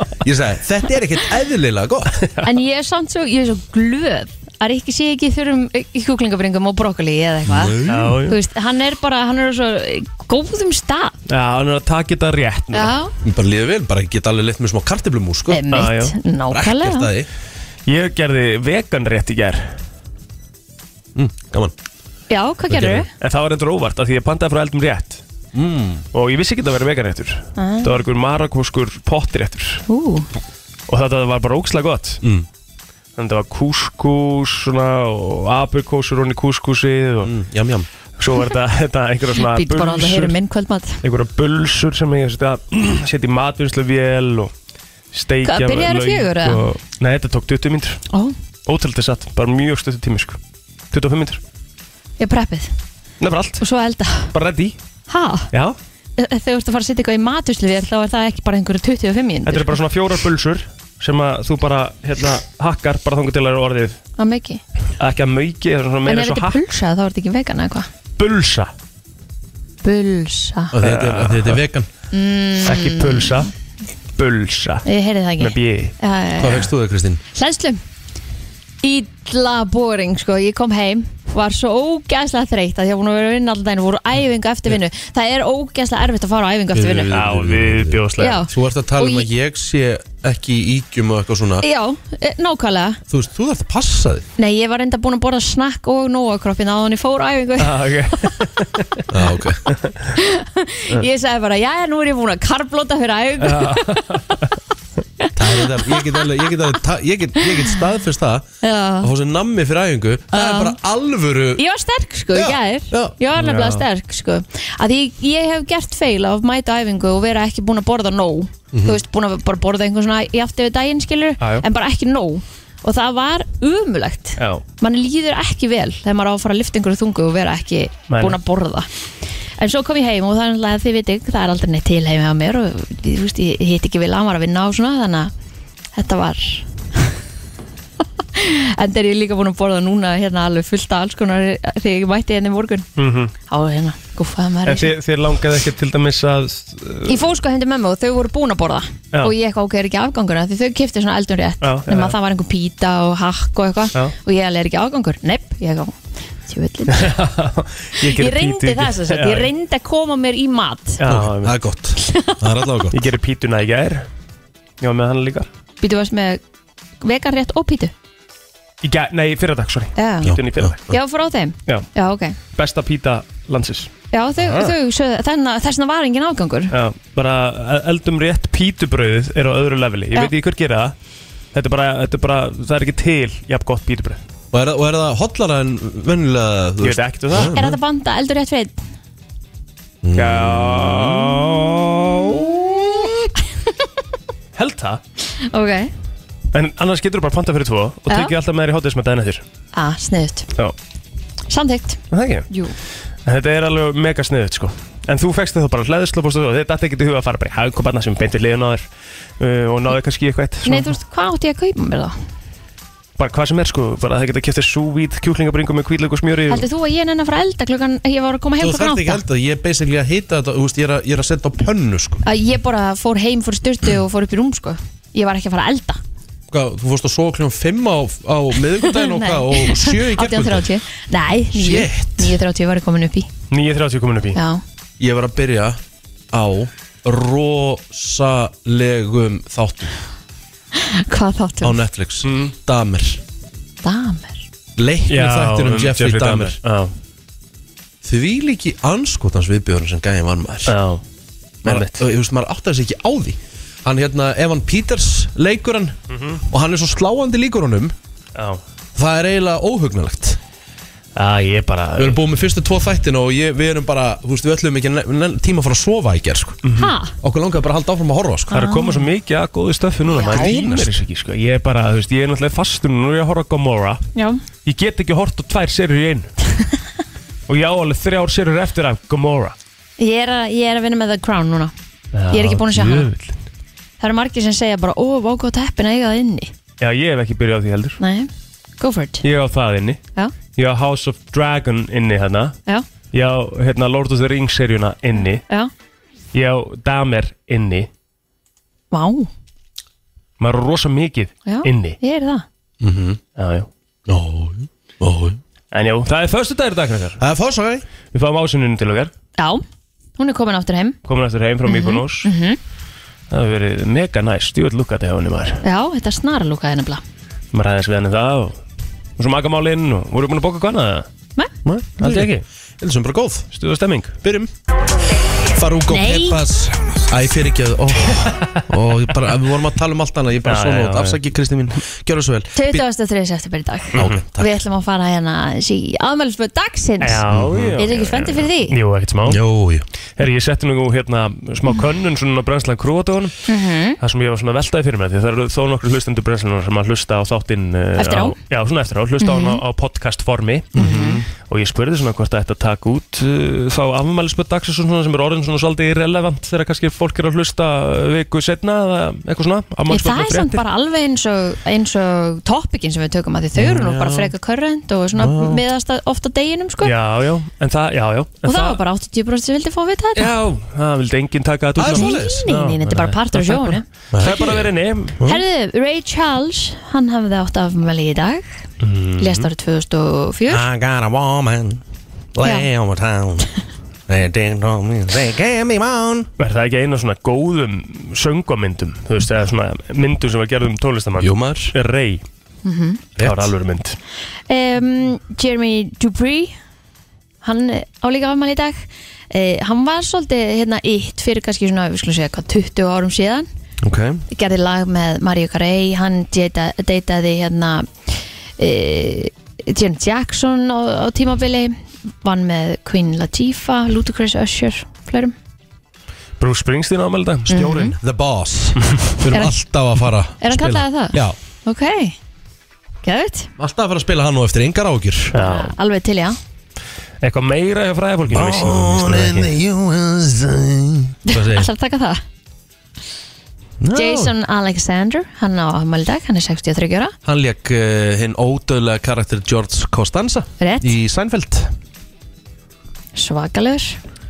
ég sagði, þetta er ekkert eðlilega gott en ég er samt svo, ég er svo glöð að Rikki sé ekki í þurrum í kjúklingabringum og brokkoli eða eitthvað Nei. já, já. Þú veist, hann er bara, hann er á svo góðum stað já, hann er að taka þetta rétt núna. Já, Mér bara líður vel, bara geta alveg leitt með smá kartiblumús sko. Já, já. emitt, Bara ekkert nákvæmlega að því ég gerði vegan rétt í ger mm, Gaman Já, hvað gerðu? gerðu? en það var endur óvart af því ég pantaði frá eldum rétt mm. og ég vissi ekki að vera vegan réttur það var einhver marakúskur pottréttur Ú, og þetta var bara ógislega gott Mm. þannig að það var kúskús svona, og apukósur honni kúskúsið og Jam, jam Svo var þetta, þetta einhverja svona Býtt Mm. bara að það heyri bulsur- minn kvöldmat einhverja bulsur sem ég setja, setja í matvinnsluvél og steikja Hvað, byrjaðir lauk fjögur, eða? og- Nei, þetta tók 20 mínútur Ó, Ótrúlega satt, bara mjög stöttu tími sko 25 mínútur, ég preppið nefnir allt, Og svo elda bara ready Ha? E, Já, Þegar þú ert að fara að setja eitthvað í matuslu þér Þá er það ekki bara einhverju 25 þetta mínútur eru bara svona fjórar bulsur sem að þú bara, hérna, hakkar bara þangur til að eru orðið Það er mikið ekki að mauki, þetta er svona En meira er svo þetta hakk pulsa? Þá er þetta ekki vegan eða hvað? bulsa, Pulsa Og þetta, er- þetta er vegan ekki pulsa bulsa, Mm. Ég heyrði það með ekki bjöði Já, já, já. Hvað fegst þú þau Kristín? Hlæðslu Ítla boring sko, ég kom heim var svo ógæðslega þreytt að ég var búin að vera að vinna alltaf daginn, voru á æfingu eftir vinnu það er ógæðslega erfitt að fara á æfingu eftir vinnu Já, viðbjóðslega Já. Þú ert að tala Og um ég- að ég sé ekki í ígjum og eitthvað svona Já, eh, nákvæmlega Þú veist, þú þarf að passa þig Nei, ég var enda búin að borða snakk og nóakroppin á hann ég fór á æfingu Ah, okay. Já, Ah, ok Ég sagði bara, já, nú er ég búin að karblóta fyrir æfingu Það er þetta, ég get alveg, ég get alveg, ta- ég get, ég get staðfest það Já. að fá sér nammi fyrir æfingu það er bara alvöru Ég var sterk sko, Já, ég gær já. Ég var nefnilega Já. sterk sko Að ég, ég hef gert feil af mæta á æfingu og vera ekki búin að borða nóg Þú veist, búin að bara borða einhvern svona í aftur við daginn skilur Mhm. Já, já. En bara ekki nóg Og það var umulegt Já. Man líður ekki vel þegar maður á að fara að lifta einhverju þungu og vera ekki Nei, búin nei. að borða En svo kom ég heim og það er náttúrulega þið viti Það er aldrei neitt til heim hjá mér og ég, þú veist, ég hitt ekki vil að maður að vinna á svona Þannig að þetta var En þegar ég líka búin að borða núna hérna alveg fullt af alls konar þegar ég mætti henni í morgun Á hérna, guffaði maður Mhm. En í sig. þið, þið langaði ekki til dæmis að Ég fór sko hendur mömmu og þau voru búin að borða Já. og ég eitthvað ok, er ekki afgangur af því þau kifti svona eldum rétt Já, já, nema já. það var einhver pýta og hakk og eitthvað Já. og ég alveg er ekki afgangur, nepp ég eitthvað, tjóðlinn Ég, Ég reyndi það svo sett, ég reyndi að koma mér í mat Já, það einmitt. er gott, það er allavega gott ég gerir pítuna í gær Já, með hann líka Býtu varst með vegan rétt og pýtu í gær, Nei, fyrir dag, sorry Já, Já, Pítuna í fyrir dag já frá þeim Já, Já, ok besta píta landsins Já, þau, þau, sögðu- þannig að þessna var engin afgangur Já, bara e- eldum rétt pítubröðið er á öðru leveli Ég Já. veit ekki hver gera það Þetta er bara, þetta er bara, það er ekki til Jafn gott pítubröð og er, og er það hotlara en vennilega Ég veit ekkert um það Er þetta banda eldur rétt fyrir einn? Já Held það Ok En annars getur þú bara panta fyrir tvo Og Já. tekið alltaf með þér í hotdismat daginn eftir Ah, sniðut Já, Samþygt Er það ekki Jú En Þetta er alveg mega sniðut sko En þú fegst þetta bara hlæðislopast og þetta er ekki til huga að fara bara í hagkoparna sem beinti liðan á þér uh, og náði kannski í eitthvað eitt Nei, svona, þú veist, hvað átti ég að kaupa mér þá? bara hvað sem er sko, bara það geta kjöftið súvít kjúklingabringum með kvíðleik og smjöri og- Heldur þú að ég nenni að fara að elda klukkan Ég var að koma heim þú klukkan þarf ekki átta held að ég er basically að hita þetta þú veist, ég, er að, ég er að setja á pönnu sko. Að Ég bara fór heim, fór í styrtu og fór upp í rúm, sko Ég var ekki að fara að elda Hvað, þú fórst að sofa kljón 5 á, á miðvikudaginn og, Nei. hvað, og 7 í gerkvöldu 18.30 Nei, 9 Shit. 9.30 var ég komin upp í 9.30 komin upp í Já ég var að byrja á rosalegum þáttum á Hvað þáttum? Netflix Mm. Damer, Damer leikni þættinum um Jeffrey Damer Já, því líki anskotans viðbjörn sem gæði vann maður já maður, Einmitt. þú veist, maður áttar sig ekki á því hann hérna, Evan Peters leikur hann Mhm. og hann er svo sláandi líkur honum Já, það er eiginlega óhugnalegt já ég er bara við erum búið með fyrstu tvo þættina og ég, við erum bara, þú veist, við ætlum ekki ne- ne- tíma að fara að sofa í gerð, sko Mm. Ha? okkur langaði bara að halda áfram að horfa, sko Það er að koma svo mikið að góðu stöffi núna maður Já. tímir þess ekki sko Ég er bara, þú veist, ég er náttúrulega fastur núna og ég er að horfa á Gomorra Já Ég get ekki hort á tvær serur í einu Og ég á alveg þrjár serur eftir af Gomorra Ég er að, ég er að vinna með The Crown núna Ég er ekki búin að sjá hana Jöfull. Það eru margir sem segja bara Ó, vá, hvað teppin að eiga það inni Já, ég hef ekki byrjað á því heldur Nei, go for it Ég á það inni Já, Ég á House of Dragon inni hérna já, Ég á hérna, Lord of the Rings seríuna inni já Ég á Damer inni Vá, Maður er rosa mikið já, inni ég er það já, já. Nó, nó En já, það er förstu dagur dagkrakar Það er fórsvæði Við fáum ásuninu til okkar Já, hún er komin aftur heim Komin eftir heim frá Mykonos Það hefur verið mega næst Stjórn lukkaði hjá henni maður Já, þetta snarlúkaði nefnilega Maður ræðis við henni það og, og svo makamálinn og voru búin að bóka hvað annað Nei, Nei, aldrei ekki Þetta er sem bara góð, Stuð og stemming byrjum Farúko Nei. Peppas Æ, fyrir ekki að Og ég bara, við vorum að tala um allt annað Ég bara Já, svona já, út, já. afsaki Kristi mín Gjörðu svo vel 23. september í dag Ok, takk. Við ætlum að fara hérna aðeins í afmælisböð dagsins Já, já Er þið ekki spenntið fyrir því? Jú, ekkert smá Jú, jú Herri, ég setti nú hérna smá könnun svona brennslan krúatónum mm Mhm. Það sem ég var svona veltaði fyrir mér Því það eru þó nokkur hlustendur brennslunar sem að hlusta á þáttinn uh, Eftir Mhm. á? Já, svona eftir á, hlusta á hann á, á podcast formi Og ég spurði svona hvort það ætti að taka út uh, Þá afmælisböð dagsins og svona sem er orðin svona svolítið irrelevant Þegar kannski fólk er að hlusta uh, viku setna eða eitthvað svona Ég, afmælisbörn það og er samt fréttir. bara alveg eins og, eins og topikin sem við tökum að því þau eru nú bara frekar körrend og svona miðast að- oft á deginum sko Já, já, en það, já, já en og það var bara 80% sem vildi fá að vita þetta Já, það vildi enginn taka þetta út Það er núna. svoleiðis. Nei, nei, nei, þetta er bara partur af Það er bara- sjónu Það er bara verið nefn Herðu, Ray Charles, hann hafði átt afmæli í dag Mhm. Lest árið 2004 I got a woman Lay on the town They didn't know me They gave me one Er það ekki eina svona góðum söngamyndum Þú veist, eða svona myndum sem var um gerðum tónlistamann Jú, maður Rey Það var alveg mynd um, Jeremy Dupree hann eh, á líka afmæli í dag uh, hann var svolítið hérna ítt fyrir kannski svona, við skulum segja, hvað 20 árum síðan Ok gerði lag með Mario Carey hann deita- deitaði hérna uh, Janet Jackson á, á tímabili vann með Queen Latifah Ludacris Usher, flerum Bruce Springsteen ámæli dag Mhm. Stjórin The Boss Við Er erum hann- alltaf að fara að er hann spila. kallaði það? Já, ok, gæðið alltaf að fara að spila hann og eftir engar ágjur Já, alveg til já eitthvað meira hjá fræðafólkinu vissi ég, vissi það ekki. USA Hvað segir? alltaf taka það No. Jason Alexander, hann á afmæli í dag hann er 63 ára Hann leik uh, hinn ódöðlega karakter George Costanza Rétt. Í Seinfeld svakalur